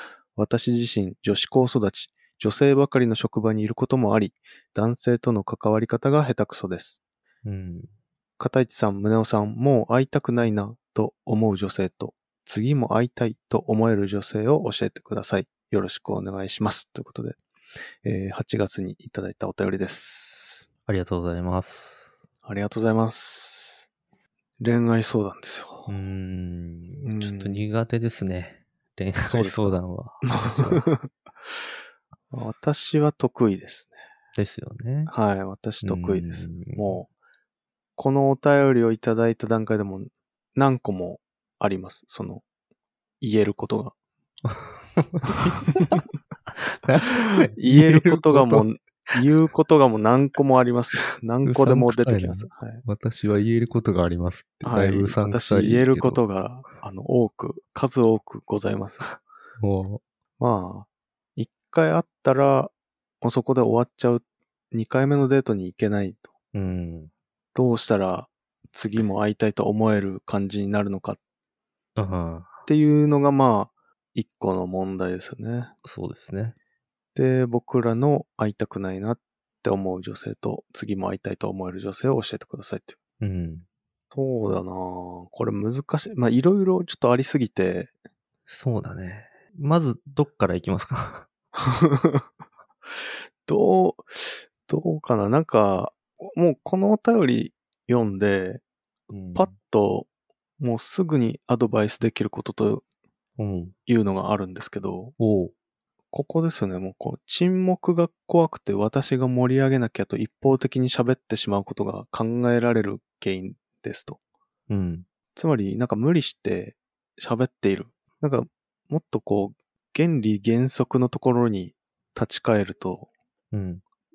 私自身女子高育ち、女性ばかりの職場にいることもあり、男性との関わり方が下手くそです。うん。片市さん、宗男さん、もう会いたくないなと思う女性と、次も会いたいと思える女性を教えてください。よろしくお願いします。ということで、えー8月にいただいたお便りです。ありがとうございます。ありがとうございます。恋愛相談ですよう。ー。うんんちょっと苦手ですね。恋そう愛ですか相談は。 私は得意ですね。ですよね。はい、私得意です。うんもう、このお便りをいただいた段階でも何個もあります。その、言えること が。言えることがもう、言うことがもう何個もあります。何個でも出てきます。はい。私は言えることがありますって。だはいい。ぶ参加私言えることが、あの、多く、数多くございます。もまあ、一回会ったら、もうそこで終わっちゃう。二回目のデートに行けないと。う、うん。どうしたら、次も会いたいと思える感じになるのかっうん。ていうのが、まあ、一個の問題ですよね。そうですね。で、僕らの会いたくないなって思う女性と、次も会いたいと思える女性を教えてくださいっていう。うん。そうだなぁこれ難しい。まあ、いろいろちょっとありすぎて。そうだね。まず、どっから行きますか どう、どうかななんか、もうこのお便り読んで、うんパッと、もうすぐにアドバイスできることとうん。いうのがあるんですけど、おう。ここですよね。もうこう、沈黙が怖くて私が盛り上げなきゃと一方的に喋ってしまうことが考えられる原因ですと。うん。つまり、なんか無理して喋っている。なんか、もっとこう、原理原則のところに立ち返ると、うん。